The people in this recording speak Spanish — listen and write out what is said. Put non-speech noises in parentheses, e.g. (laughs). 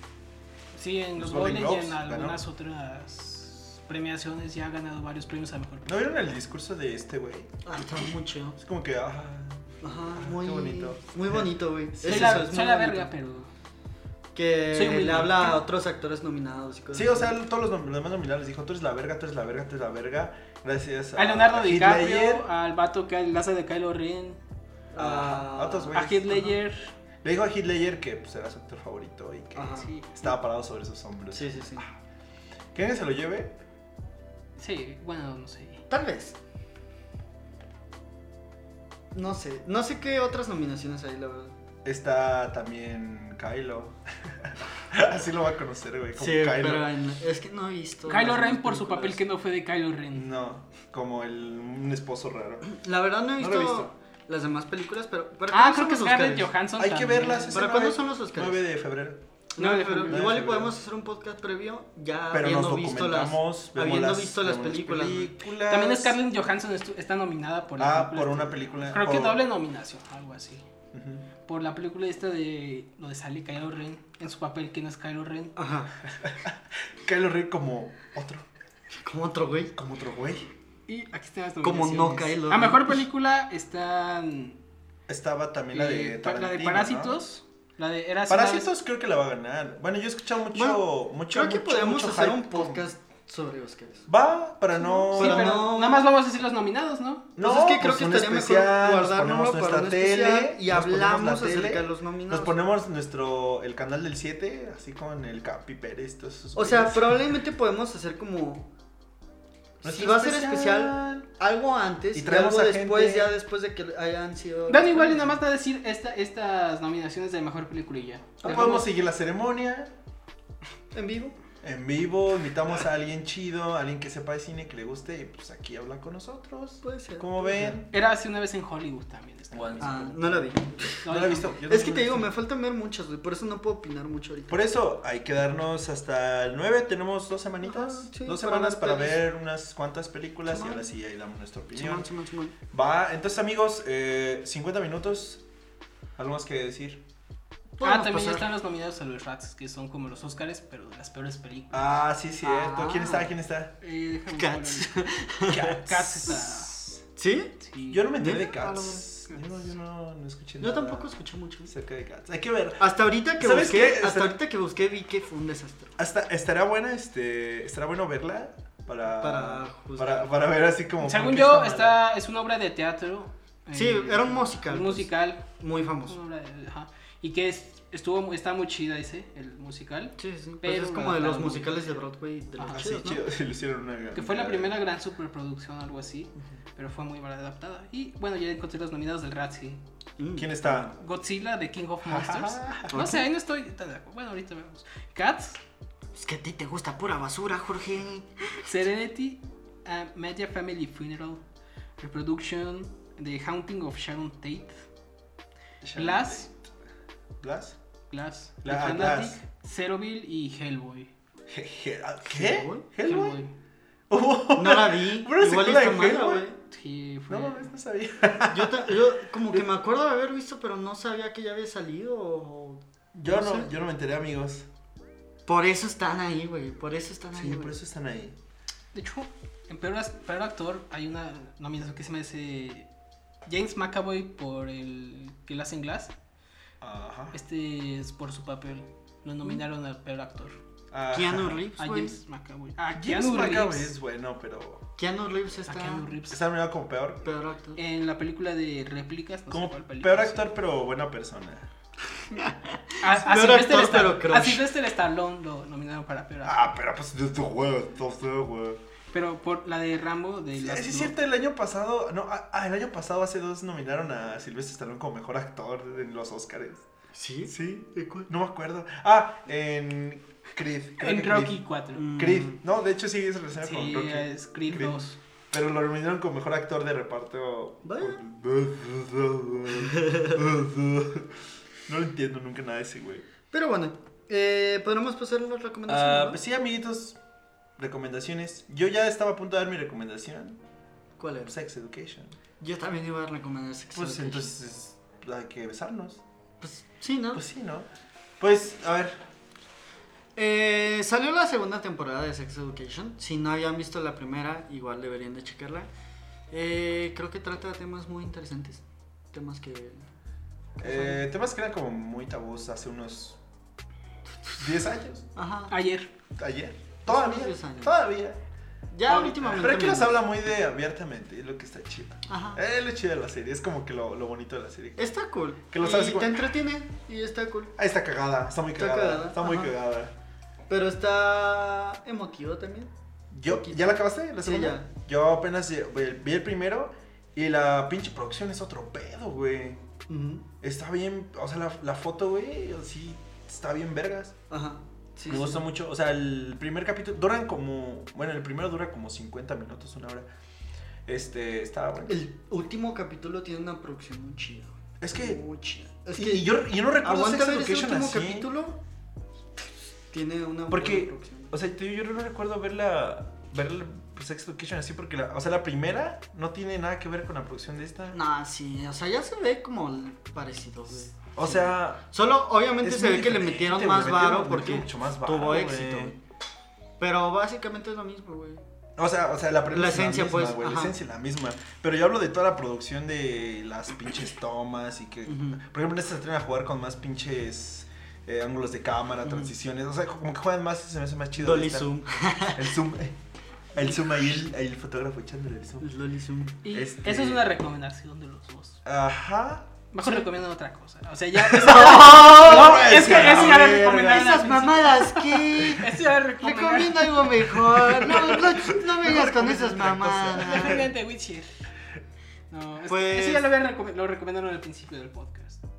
Sí, en los los, Golden Golden y en Globes, ganó. algunas otras premiaciones ya ha ganado varios premios a mejor. ¿No vieron el discurso de este güey? Ah, está muy chido. Es como que, ah, Ajá, muy Qué bonito. Muy bonito, güey. Sí, Soy Es la, eso, es muy soy la bonito. verga, pero... Que Soy humilde. le habla a otros actores nominados y cosas Sí, o sea, así. todos los, nom- los demás nominados dijo, tú eres la verga, tú eres la verga, tú eres la verga. Gracias a, A Leonardo Ah, Heath Ledger, DiCaprio, al vato que enlace de Kylo Ren, Ah, a otros a güeyes. Heath Ledger. Le dijo a Heath Ledger que pues, era su actor favorito y que Ajá. Sí. estaba parado sobre sus hombros. Sí, sí, sí. ¿Quieren que se lo lleve? Sí, bueno, no sé. Tal vez. No sé, no sé qué otras nominaciones hay, la verdad. Está también Kylo. (laughs) Así lo va a conocer, güey. Como Sí, Kylo. pero en- es que no he visto. Kylo las Ren demás por su papel películas. que no fue de Kylo Ren. No, como el, un esposo raro. La verdad no he No visto, lo he visto. las demás películas, pero. pero Ah, ¿cuándo creo son que los Scarlett Óscares? Johansson. Hay que también. verlas. ese ¿Pero cuándo son los Óscares? 9 de febrero. No, No, pero no, no, igual y no. podemos hacer un podcast previo ya Pero Ah, habiendo nos visto las documentamos. vemos habiendo visto las vemos películas. güey. películas. También Scarlett Johansson estu- está nominada por la Ah, por una película. película. Creo que por- doble nominación, algo así. Ujú. Por la película esta de lo de sale Kylo Ren en su papel que no es Kylo Ren. Ajá. (laughs) Kylo Ren como otro. Como otro güey. Como otro güey. Y aquí están las Como nominaciones. no Kylo A Ren. pues. mejor película están Estaba también la de eh, pa- la de Tarantino, ¿no? Parásitos, la de Érase una vez- Parásitos creo que la va a ganar. Bueno, yo he escuchado mucho, Bueno, mucho, Creo que mucho, podemos mucho hacer hype un con- podcast sobre Oscars. Va, para no... Sí, Pero pero no- nada más vamos a decir los nominados, ¿no? No, Entonces, es que creo pues que un estaría especial, mejor nos guardárnoslo ponemos para un nuestra tele, especial y nos ponemos hablamos la acerca tele, de los nominados. Nos ponemos nuestro, el canal del 7, así con el Capi Pérez, todos esos O sea, güeyes. probablemente podemos hacer como si Nuestro va a ser especial, algo antes Y y, traemos algo a después, gente. ya después de que hayan sido. Dan igual y nada más va a decir esta, estas nominaciones de mejor película y ya. No Dejamos- podemos seguir la ceremonia, En vivo. en vivo, invitamos a alguien chido, a alguien que sepa de cine, que le guste, y pues aquí hablan con nosotros. Puede ser. ¿Cómo puede ven? Era hace una vez en Hollywood también. esta ser. película. Ah, no la vi. No la he visto. yo Es que tampoco te la he digo, visto. me faltan ver muchas, güey. Por eso no puedo opinar mucho ahorita. Por eso hay que darnos hasta el 9, tenemos dos semanitas, Ajá, sí, dos para semanas ver para pelis. ver unas cuantas películas y Simón. ahora sí ahí damos nuestra opinión. Simón, Simón, Simón. Va, entonces amigos, eh, 50 minutos, algo más que decir. Ah, Podemos también pasar. están los nominados a los Rats, que son como los Oscars, pero de las peores películas. Ah, sí, cierto. Ah. ¿Quién está? ¿Quién está? Eh, déjame (laughs) Cats. ver. Cats. Cats está. ¿Sí? Sí. Yo no me enteré de ¿Neta? Cats. Yo no, yo no, no escuché Yo nada tampoco escuché mucho. acerca de Cats. Hay que ver. Hasta ahorita que ¿Sabes qué? busqué, Este- hasta ahorita que busqué vi que fue un desastre. Hasta, estará buena, este, estará bueno verla para Para para, juzgar. para ver así como. por Según qué yo, mala. está, es una obra de teatro. eh, Sí, era un musical, Un pues. musical. Muy una famoso. obra de- ajá. Y que es- estuvo, mu- está muy chida, dice, el musical. Sí, sí, sí. Pues Pero es como de no, los no. musicales de Broadway de los Ajá, Ah, sí, chidos, ¿no? chido. (laughs) Le hicieron una. Que fue la una- primera gran superproducción, algo así. Pero fue muy mal adaptada. Y bueno, ya encontré los nominados del Razzie. Mm. ¿Quién está? Godzilla de King of (laughs) Monsters. Ah, No sé, ahí no estoy tan de acuerdo. Bueno, ahorita vemos. Cats, Es que a ti te gusta pura basura, Jorge. (laughs) Serenity, uh, Media Family Funeral, Reproduction, The Haunting of Sharon Tate, Glass, Glass. Glass, The La- ah, Fanatic, Glass. Ceroville y Hellboy. Je- je- ah, ¿Qué? ¿Hellboy? ¿Hellboy? (laughs) Oh, No la vi. Una Igual secuela está de mala, Hellboy. güey. Sí, fue. No mames, no (laughs) sabía. Yo, ta- yo como que me acuerdo de haber visto, pero no sabía que ya había salido. o- Yo No no, sé. yo no me enteré, amigos. Por eso están ahí, güey. Por eso están ahí. Sí, por güey. eso están ahí. De hecho, en peor, as- peor actor hay una nominación que se me dice James McAvoy por el que le hacen Glass. Ajá. Este es por su papel. Lo Mm. nominaron al peor actor. Ajá. Keanu Reeves, A güey. James McAvoy. A pues, James Keanu McAvoy Reeves. es bueno, pero. Keanu Reeves A está. Keanu Reeves. Eh, Está nominado como peor. Peor actor. En la película de réplicas. No sé Como cuál peor película. actor, pero buena persona. A, a Peor Ah, Sylvester actor, pero Stallone- crush. A Sylvester Stallone lo nominaron para peor actor. Ah, pero pues de tu huevo, todo feo, güey. Pero por la de Rambo. De Sí, Last es Blood. cierto, el año pasado. No, ah, ah, el año pasado, hace dos, nominaron a Silvestre Stallone como mejor actor en los Oscars. ¿Sí? Sí, ¿De cuál? no me acuerdo. Ah, en Creed. creo En que Rocky 4. Mm. Creed. Creed. No, de hecho sí es relacionado Sí, con Rocky. es Creed Creed. 2. Pero lo nominaron como mejor actor de reparto. Vaya. (laughs) No lo entiendo nunca nada de ese güey. Pero bueno, eh, podremos pasar las recomendaciones. Ah, ¿no? pues sí, amiguitos. Recomendaciones. Yo ya estaba a punto de dar mi recomendación. ¿Cuál era? Sex Education. Yo también iba a recomendar Sex Pues Education. entonces es- hay que besarnos. Pues sí, ¿no? Pues sí, ¿no? Pues, a ver. Eh, salió la segunda temporada de Sex Education. Si no habían visto la primera, igual deberían de checarla. Eh, creo que trata de temas muy interesantes. Temas que... eh, temas que eran como muy tabús hace unos 10 años. Ajá. Ayer. Ayer. Todavía. 10 años. Todavía. Ya ahorita. últimamente... Pero aquí nos Eh, menos. habla muy de abiertamente. Es lo que está chido. Ajá. Es lo chido de la serie. Es como que lo, lo bonito de la serie. Está cool. Que lo sabes y igual. te entretiene y está cool. Ah, está cagada. Está muy Está cagada. Está, cagada, muy ajá. cagada. Pero está emotivo también. Yo, ¿Ya la acabaste? ¿La Sí, segunda? Yo apenas eh, vi el primero. Y la pinche Mm, producción es otro pedo, güey. Está bien, o sea, la, la foto, güey, así está bien vergas. Ajá. Sí, me sí. gusta mucho. O sea, el primer capítulo duran como. Bueno, el primero dura como 50 minutos, una hora. Este, está bueno. El último capítulo tiene una producción muy chida. güey. Es que. Muy chida. Es y- que y yo, yo no recuerdo aguanta Sex ver ese Education último así. capítulo. Tiene una Porque- buena producción. O sea, te digo, yo no recuerdo verla. Ver Sex Education así porque, la- o sea, la primera no tiene nada que ver con la producción de esta. Nah, sí, o sea, ya se ve como el parecido, güey. O Sí. sea, Solo, obviamente es se muy ve que le diferente, metieron güey, más le varo metieron porque mucho más varo, tuvo güey. éxito. güey. Pero básicamente es lo mismo, güey. O sea, o sea, la, premisa La es esencia, la misma, pues, güey, la ajá. esencia es la misma. Pero yo hablo de toda la producción de las pinches tomas y que, Ujú. por ejemplo, en esta se atreven a jugar con más pinches eh, ángulos de cámara, Ujú. transiciones, o sea, como que juegan más, se me hace más chido. Loli esta. Zoom. El zoom, eh, el zoom ahí, el, ahí el fotógrafo echándole el zoom. Loli Zoom. Y Este- eso es una recomendación de los dos. Ajá. Mejor recomiendan otra cosa. O sea, ya. (laughs) eso ya- No, pues, Ah, es que a Ah, eso ya ver, le recomendaba. Esas mamadas (laughs) que. Eso ya le recomendaron. Recomiendo algo mejor. No, no, no me vengas con recomienda esas otra cosa. mamadas. Recomiendan The Witcher. No, es- Pues- eso ya lo, habían recome- lo recomendaron al principio del podcast.